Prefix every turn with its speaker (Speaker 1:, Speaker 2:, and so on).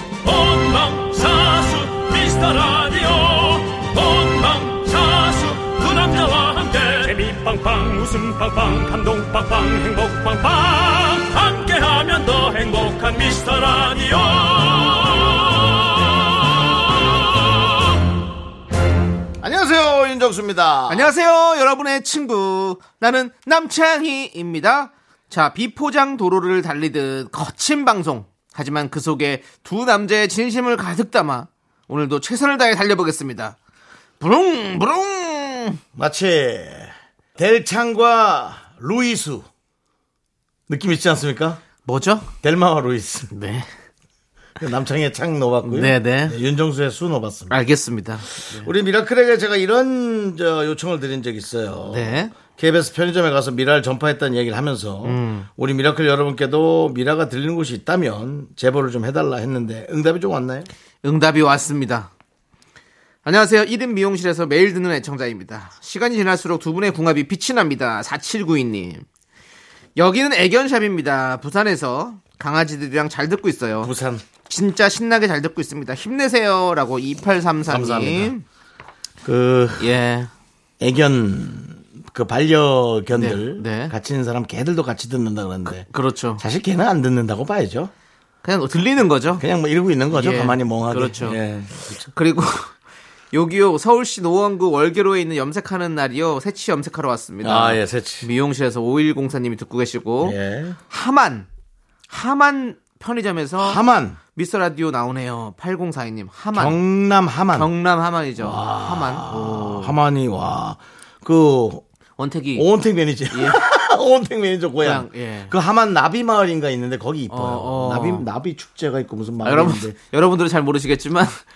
Speaker 1: 본방사수 미스터 라디오 본방사수 그 남자와 함께 재미 빵빵 웃음 빵빵 감동 빵빵 행복 빵빵 함께하면 더 행복한 미스터 라디오
Speaker 2: 안녕하세요 윤정수입니다.
Speaker 3: 안녕하세요, 여러분의 친구. 나는 남창희입니다. 자, 비포장 도로를 달리듯 거친 방송. 하지만 그 속에 두 남자의 진심을 가득 담아 오늘도 최선을 다해 달려보겠습니다. 부릉, 부릉!
Speaker 2: 마치 델창과 루이수 느낌 있지 않습니까?
Speaker 3: 뭐죠?
Speaker 2: 델마와 루이스
Speaker 3: 네.
Speaker 2: 남창의 창 넣어봤고요.
Speaker 3: 네네.
Speaker 2: 윤정수의 수 넣어봤습니다.
Speaker 3: 알겠습니다.
Speaker 2: 우리 미라클에게 제가 이런 저 요청을 드린 적이 있어요.
Speaker 3: 네.
Speaker 2: KBS 편의점에 가서 미라를 전파했다는 얘기를 하면서
Speaker 3: 음.
Speaker 2: 우리 미라클 여러분께도 미라가 들리는 곳이 있다면 제보를 좀 해달라 했는데 응답이 좀 왔나요?
Speaker 3: 응답이 왔습니다. 안녕하세요. 이름 미용실에서 매일 듣는 애청자입니다. 시간이 지날수록 두 분의 궁합이 빛이 납니다. 4792님. 여기는 애견샵입니다. 부산에서 강아지들이랑 잘 듣고 있어요.
Speaker 2: 부산
Speaker 3: 진짜 신나게 잘 듣고 있습니다. 힘내세요. 라고 2834님.
Speaker 2: 감사합니다. 그
Speaker 3: 예.
Speaker 2: 애견 그 반려견들
Speaker 3: 네, 네.
Speaker 2: 같이 있는 사람 개들도 같이 듣는다 그러는데
Speaker 3: 그렇죠.
Speaker 2: 사실 개는 안 듣는다고 봐야죠.
Speaker 3: 그냥 들리는 거죠.
Speaker 2: 그냥 뭐 이러고 있는 거죠.
Speaker 3: 예,
Speaker 2: 가만히 멍하게.
Speaker 3: 그렇죠.
Speaker 2: 예.
Speaker 3: 그리고 여기요 서울시 노원구 월계로에 있는 염색하는 날이요 새치 염색하러 왔습니다.
Speaker 2: 아, 예, 새치.
Speaker 3: 미용실에서 5104님이 듣고 계시고
Speaker 2: 예.
Speaker 3: 하만 하만 편의점에서
Speaker 2: 아, 하만
Speaker 3: 미스터 라디오 나오네요. 8042님 하만
Speaker 2: 경남 하만
Speaker 3: 경... 남 하만이죠. 하만
Speaker 2: 아, 하만이 와그
Speaker 3: 원택이
Speaker 2: 오원택 매니저. 오원택 매니저 고향.
Speaker 3: 예. 고향, 예.
Speaker 2: 그 하만 나비 마을인가 있는데 거기 이뻐요.
Speaker 3: 어, 어.
Speaker 2: 나비 나비 축제가 있고 무슨
Speaker 3: 아,
Speaker 2: 마을인데
Speaker 3: 여러분 여러분들은 잘 모르시겠지만